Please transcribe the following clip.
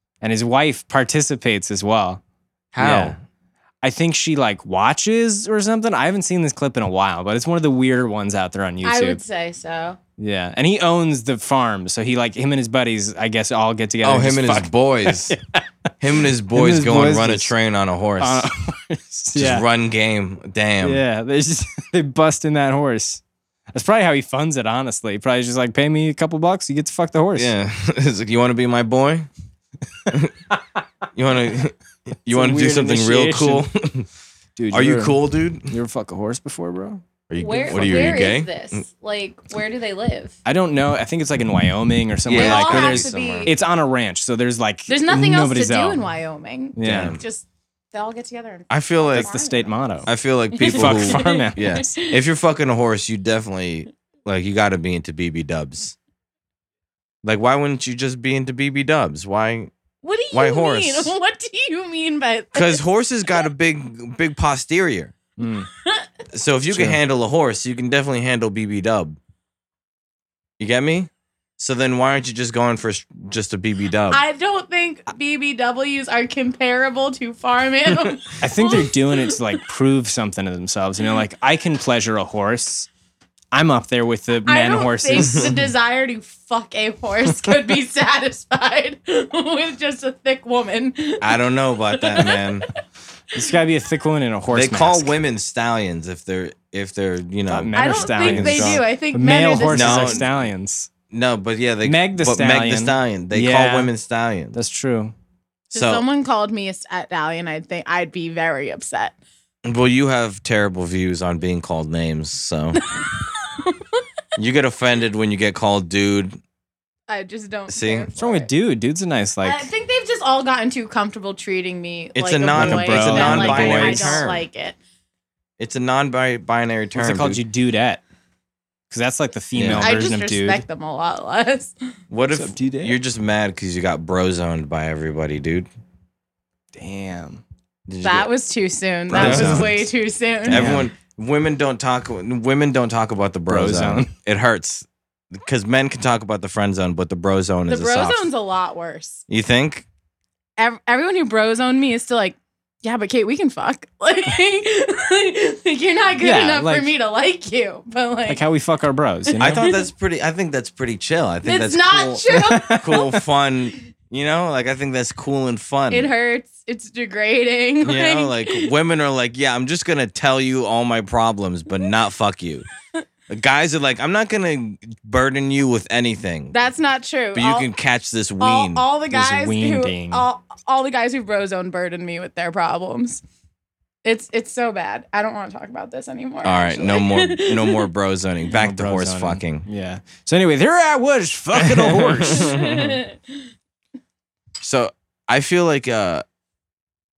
and his wife participates as well. How? Yeah. I think she like watches or something. I haven't seen this clip in a while, but it's one of the weirder ones out there on YouTube. I would say so. yeah, and he owns the farm, so he like him and his buddies, I guess, all get together. Oh, him just and fuck his boys. Him and his boys his go and boys run just- a train on a horse. on a horse. just yeah, run game. Damn. yeah. They just they bust in that horse. That's probably how he funds it. Honestly, probably just like pay me a couple bucks, you get to fuck the horse. Yeah. It's like, you want to be my boy? you want to you want to do weird something real cool? dude. Are you ever- cool, dude? You ever fuck a horse before, bro? Are you Where What are you, are where you gay? is Mm. this? Like where do they live? I don't know. I think it's like in Wyoming or somewhere They Yeah, like all where have there's. have to be. somewhere. It's on a ranch, so there's like there's nothing else to nobody's do out. in Wyoming. Yeah, Damn. Just they all get together and I feel like that's the state motto. I feel like people fuck who, farm animals. yeah. If you're fucking a horse, you definitely like you got to be into BB dubs. Like why wouldn't you just be into BB dubs? Why What do you Why mean? horse? What do you mean by Cuz horses got a big big posterior. Mm. So if you can True. handle a horse, you can definitely handle BB Dub. You get me? So then why aren't you just going for s- just a BB Dub? I don't think BBWs are comparable to farm animals. I think they're doing it to like prove something to themselves. You know, like I can pleasure a horse. I'm up there with the I man don't horses. think the desire to fuck a horse could be satisfied with just a thick woman. I don't know about that, man. It's got to be a thick one and a horse. they call mask. women stallions if they're if they're you know Not men I are don't think stallions. they dog. do. I think But men male are the horses No. are stallions. no, but yeah, they Meg the but Meg Stallion. the stallion. They Yeah. call women stallions. That's true. If So someone called me a stallion, I'd think I'd be very upset. well, you have terrible views on being called names. So you get offended when you get called dude. I just don't. See? care What's wrong with for it. dude? Dude's a nice like. I think they've just all gotten too comfortable treating me. It's like a non- boy, it's a that, like, non-binary I don't term. like it. It's a non-binary term. what's it called? dude. You dudette. Because that's like the female No I just version of dude. respect them a lot less. What What's if up, dude? you're just mad because you got brozoned by everybody, dude? Damn. Did you That get- was too soon. That Brozone. was way too soon. Ev- everyone. Women don't talk. Women don't talk about the bro, Bro zone. zone. It hurts because men can talk about the friend zone, but the bro zone The is a bro soft. zone's a lot worse. you think? Ev- everyone who bro zoned me is still like, yeah, but Kate, we can fuck. Like, like, you're not good Yeah, enough like- for me to like you. But like, Like how we fuck our bros. You know? I thought that's pretty. I think that's pretty chill. I think that's it's not cool, true. cool, fun. You know, like I think that's cool and fun. It hurts. It's degrading. You know, like women are like, yeah, I'm just gonna tell you all my problems, but not fuck you. Guys are like, I'm not gonna burden you with anything, that's not true. but you All- can catch this ween. all, all the This guys ween who ding. all, all the guys who brozone burden me with their problems. It's it's so bad. I don't want to talk about this anymore. All right, no more, actually. no more bro zoning. Back No to Oh, bro horse zoning. fucking. Yeah. So anyway, there I was fucking a horse. So I feel like uh,